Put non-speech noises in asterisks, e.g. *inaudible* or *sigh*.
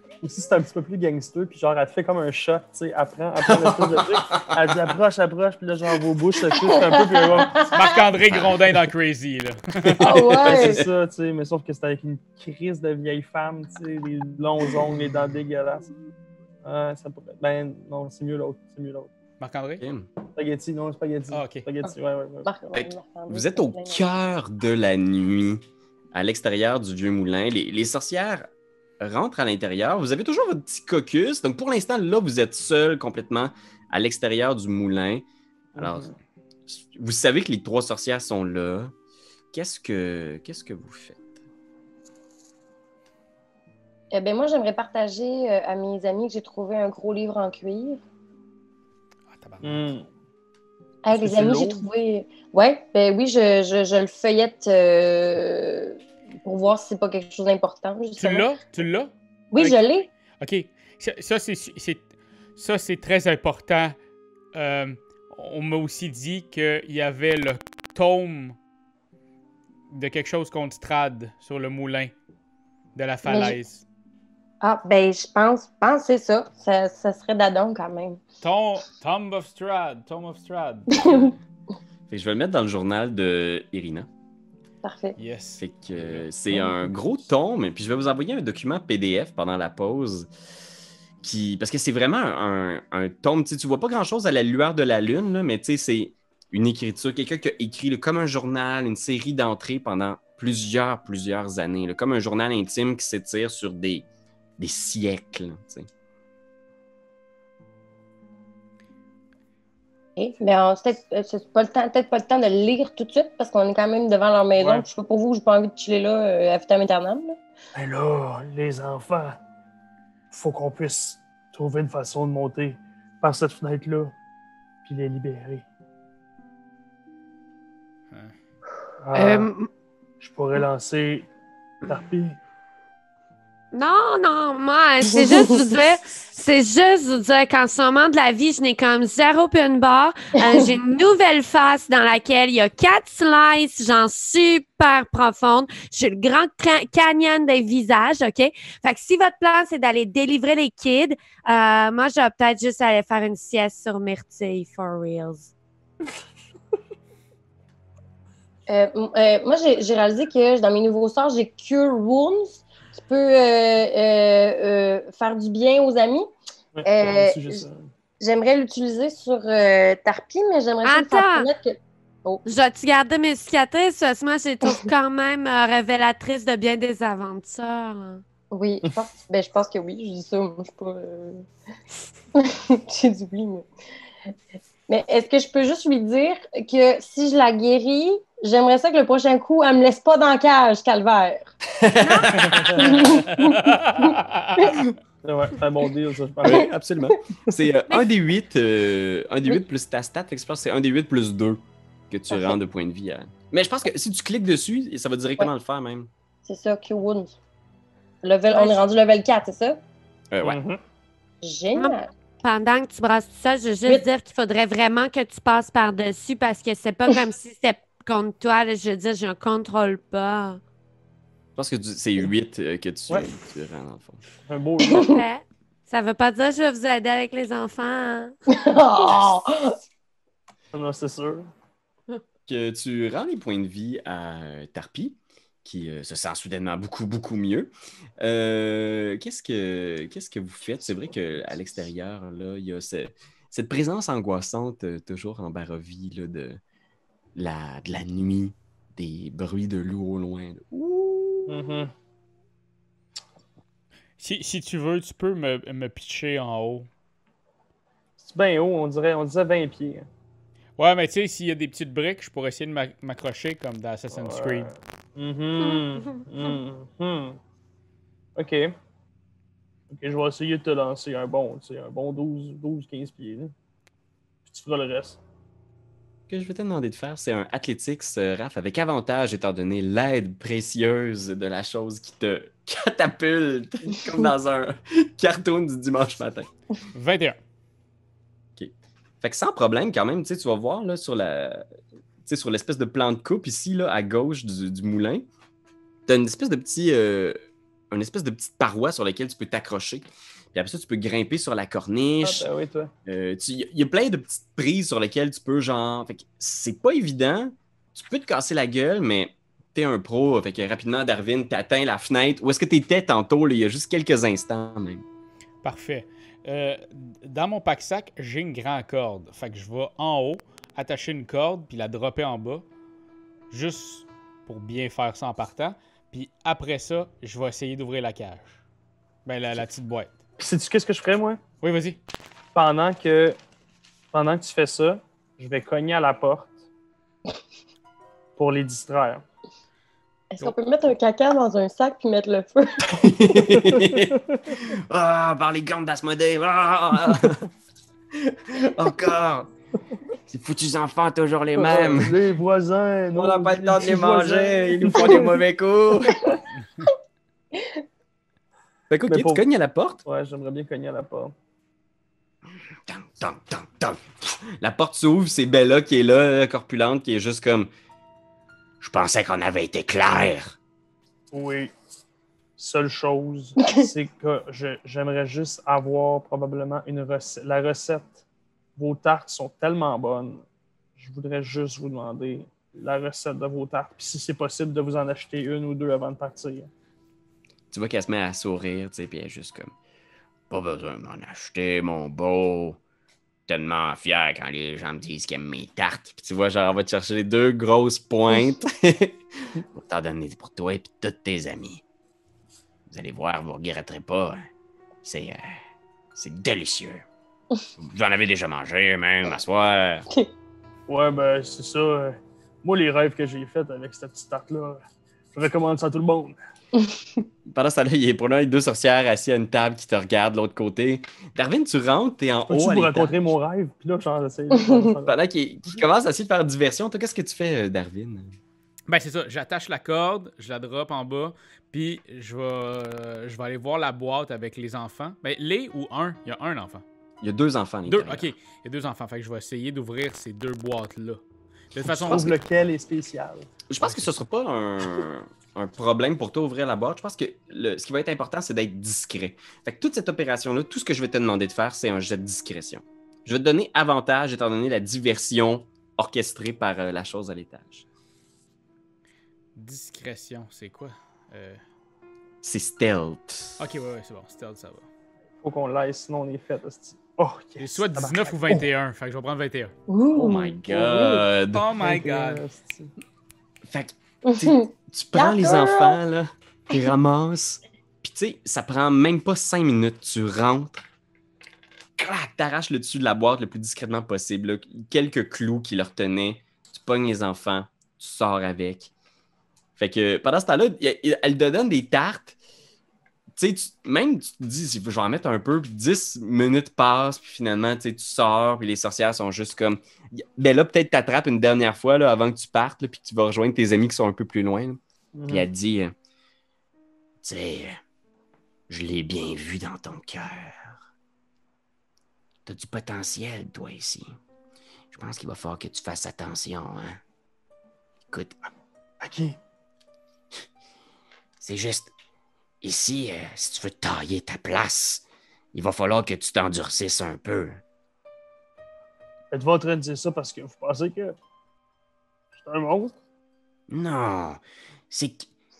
*laughs* Aussi, c'est un petit peu plus gangster, puis genre, elle te fait comme un shot, tu sais, apprend, apprend l'espèce de truc. Elle dit approche, approche, puis là, genre, vos bouches se touchent un peu, puis va. *laughs* Marc-André Grondin dans Crazy, là. Ah Ouais, *laughs* ouais! c'est ça, tu sais, mais sauf que c'est avec une crise de vieille femme, tu sais, les longs ongles, les dents dégueulasses. Ouais, ça pourrait. Ben, non, c'est mieux l'autre, c'est mieux l'autre. Marc-André? Spaghetti, non, spaghetti. Ah, ok. Spaghetti, ouais, ouais, Vous êtes au cœur de la nuit, à l'extérieur du vieux moulin. Les, les sorcières rentrent à l'intérieur. Vous avez toujours votre petit caucus. Donc pour l'instant, là, vous êtes seul complètement à l'extérieur du moulin. Alors, Mhm. vous savez que les trois sorcières sont là. Qu'est-ce que, qu'est-ce que vous faites? Eh ben moi, j'aimerais partager euh, à mes amis que j'ai trouvé un gros livre en cuir. Ah, tabarnak. Hmm. Hey, les amis, j'ai trouvé. Ouais, ben oui, je, je, je le feuillette euh, pour voir si c'est pas quelque chose d'important. Tu l'as? Tu l'as? Oui, je l'ai. OK. Ça, ça, c'est, très important. Euh, on m'a aussi dit qu'il y avait le tome de quelque chose contre Strad sur le moulin de la falaise. Ah, ben je pense, pense que c'est ça. ça. Ça serait d'Adon quand même. Tom, Tomb of Strad. Tomb of Strad. *laughs* Fait que je vais le mettre dans le journal de Irina. Parfait. Yes. Fait que c'est un gros tome, puis je vais vous envoyer un document PDF pendant la pause. Qui... Parce que c'est vraiment un, tome, tu vois pas grand-chose à la lueur de la lune, là, mais tu sais, c'est une écriture, quelqu'un qui a écrit là, comme un journal, une série d'entrées pendant plusieurs, plusieurs années. là, comme un journal intime qui s'étire sur des, des siècles. Sais. Ok, Mais on- c'est peut-être euh, c'est pas le temps, peut-être pas le temps de le lire tout de suite parce qu'on est quand même devant leur maison. Ouais. Je sais pas pour vous, j'ai pas envie de chiller là euh, à vitam aeternam. là. Mais là, les enfants, faut qu'on puisse trouver une façon de monter par cette fenêtre-là, puis les libérer. Hein. Ah, Euh, Je pourrais lancer Tarpi. Non, non, moi, c'est juste vous dire, c'est juste vous dire qu'en ce moment de la vie, je n'ai comme zéro pin bar. Euh, *laughs* j'ai une nouvelle face dans laquelle il y a quatre slices, genre super profondes. J'ai le grand canyon des visages, OK? Fait que si votre plan, c'est d'aller délivrer les kids, euh, moi, je vais peut-être juste aller faire une sieste sur Myrtille, for reals. Euh, euh, moi, j'ai réalisé que dans mes nouveaux sorts, j'ai Cure Wounds peut euh, euh, euh, faire du bien aux amis. Ouais, Euh. J'aimerais l'utiliser sur euh, Tarpi, mais j'aimerais Attends. que. Je vais-tu garder mes cicatrices parce que moi, je les trouve *laughs* quand même euh, révélatrices de bien des aventures. Oui, je pense, *laughs* ben, je pense que oui. Je dis ça, moi, je suis pas. euh, *laughs* J'ai dit oui, mais. Mais est-ce que je peux juste lui dire que si je la guéris, j'aimerais ça que le prochain coup, elle me laisse pas dans la cage, calvaire. *laughs* Ouais, c'est un bon deal, ça, je pense. Oui, absolument. C'est euh, un des 8, un des 8 plus ta stat, c'est un des 8 plus 2 que tu Parfait. rends de points de vie. à- Mais je pense que si tu cliques dessus, ça va directement le faire même. C'est ça, Cure Wounds. Level, on est rendu level 4, c'est ça? Euh, ouais. Mhm. Génial. Pendant que tu brasses tout ça, je veux juste dire qu'il faudrait vraiment que tu passes par-dessus parce que c'est pas comme si c'était contre toi. là. je veux dire, je ne contrôle pas. Je pense que tu- c'est 8 euh, que tu, Ouais. tu rends dans le fond. Un beau. Parfait. Ça veut pas dire que je vais vous aider avec les enfants. hein. Oh! *laughs* non, c'est sûr. Que tu rends les points de vie à Tarpi, qui euh, se sent soudainement beaucoup, beaucoup mieux. Euh, qu'est-ce, que, qu'est-ce que vous faites? C'est vrai qu'à l'extérieur, là, il y a ce- cette présence angoissante euh, toujours en Barovie là, de, la, de la nuit, des bruits de loups au loin. Ouh! Mhm. Si, si tu veux, tu peux me, me pitcher en haut. C'est bien haut, on dirait, on disait 20 pieds. Ouais, mais tu sais, s'il y a des petites briques, je pourrais essayer de m'a- m'accrocher comme dans Assassin's Ouais. Creed. Mhm. Mhm. Ok. Ok, je vais essayer de te lancer un bon, tu sais, un bon 12, 12 15 pieds. là. Puis tu feras le reste. Ce que je vais te demander de faire, c'est un Athletics, euh, Raph, avec avantage, étant donné l'aide précieuse de la chose qui te *laughs* catapulte, comme dans un *laughs* cartoon du dimanche matin. 21. Fait que sans problème, quand même, tu sais, tu vas voir là, sur la. Tu sais, sur l'espèce de plan de coupe ici, là, à gauche du, du moulin, t'as une espèce de petit. euh, une espèce de petite paroi sur laquelle tu peux t'accrocher. Puis après ça, tu peux grimper sur la Ah, corniche. ben oui, toi. Euh, tu- Il y a plein de petites prises sur lesquelles tu peux, genre. Fait que c'est pas évident. Tu peux te casser la gueule, mais t'es un pro. Fait que rapidement, Darwin, t'atteins la fenêtre. Où est-ce que t'étais tantôt, là, il y a juste quelques instants, même. Parfait. Euh, dans mon pack-sac, j'ai une grande corde. Fait que je vais en haut, attacher une corde, puis la dropper en bas. Juste pour bien faire ça en partant. Puis après ça, je vais essayer d'ouvrir la cage. Ben, la, la petite boîte. Puis sais-tu qu'est-ce que je ferais, moi? Oui, vas-y. Pendant que, pendant que tu fais ça, je vais cogner à la porte pour les distraire. Est-ce qu'on peut mettre un caca dans un sac puis mettre le feu? *laughs* Ah, par les glandes d'Asmodée. Ah! *laughs* Encore. Ces foutus enfants, toujours les mêmes. Euh, les voisins. On n'a pas le temps de les voisins. manger. Ils nous font des mauvais coups. fait que, ok, Mais tu pour- cognes à la porte? Ouais, j'aimerais bien cogner à la porte. La porte s'ouvre, c'est Bella qui est là, corpulente, qui est juste comme. Je pensais qu'on avait été clair. Oui. Seule chose, *laughs* c'est que je- j'aimerais juste avoir probablement une recette. La recette. Vos tartes sont tellement bonnes. Je voudrais juste vous demander la recette de vos tartes. Puis si c'est possible, de vous en acheter une ou deux avant de partir. Tu vois qu'elle se met à sourire, tu sais, puis elle est juste comme. Pas besoin de m'en acheter, mon beau. tellement fier quand les gens me disent qu'ils aiment mes tartes. Puis tu vois, genre, on va te chercher les deux grosses pointes *laughs* pour t'en donner pour toi et puis tous tes amis. Vous allez voir, vous regretterez pas. C'est euh, c'est délicieux. Vous en avez déjà mangé, même, à soir. Ouais, ben, c'est ça. Moi, les rêves que j'ai faits avec cette petite tarte-là, je recommande ça à tout le monde. *laughs* Pendant ce temps-là, il y a pour l'un deux sorcières assis à une table qui te regardent de l'autre côté. Darwin, tu rentres, t'es en haut à vous raconter mon rêve? Puis là, genre, j'essaie de... *laughs* Pendant qu'il qu'il commence à essayer de faire diversion, toi, qu'est-ce que tu fais, euh, Darwin? Ben, c'est ça. J'attache la corde, je la drop en bas, puis je vais, euh, je vais aller voir la boîte avec les enfants. Ben, les ou un? Il y a un enfant. Il y a deux enfants à Deux, ok. Il y a deux enfants. Fait que je vais essayer d'ouvrir ces deux boîtes-là. De toute façon, trouve lequel est spécial? Je pense que ce sera pas un, un problème pour toi ouvrir la boîte. Je pense que le- ce qui va être important, c'est d'être discret. Fait que toute cette opération-là, tout ce que je vais te demander de faire, c'est un jet de discrétion. Je vais te donner avantage étant donné la diversion orchestrée par euh, la chose à l'étage. discrétion, c'est quoi? Euh, C'est stealth. Ok, ouais, ouais, c'est bon. Stealth, ça va. Faut qu'on l'aille, sinon on est fait. hostie. Oh, yes, soit tabarnak. 19 ou 21. Fait que je vais prendre 21. Oh my god! Oh my god. *laughs* Fait que tu- prends les enfants, là, tu ramasses, puis tu sais, ça prend même pas cinq minutes. Tu rentres, clac, t'arraches le dessus de la boîte le plus discrètement possible. là. Quelques clous qui leur tenaient, tu pognes les enfants, tu sors avec. Fait que pendant ce temps-là, elle te donne des tartes. Tu même tu te dis, je vais en mettre un peu, puis 10 minutes passent, puis finalement, tu sais, tu sors, puis les sorcières sont juste comme. Ben là, peut-être t'attrapes une dernière fois là, avant que tu partes, là, puis que tu vas rejoindre tes amis qui sont un peu plus loin. Puis elle dit, euh, tu sais, euh, je l'ai bien vu dans ton cœur. T'as du potentiel, toi, ici. Je pense qu'il va falloir que tu fasses attention, hein. Écoute, Ok. c'est juste, ici, euh, si tu veux tailler ta place, il va falloir que tu t'endurcisses un peu. Êtes-vous en train de dire ça parce que vous pensez que je suis un monstre? Non, c'est que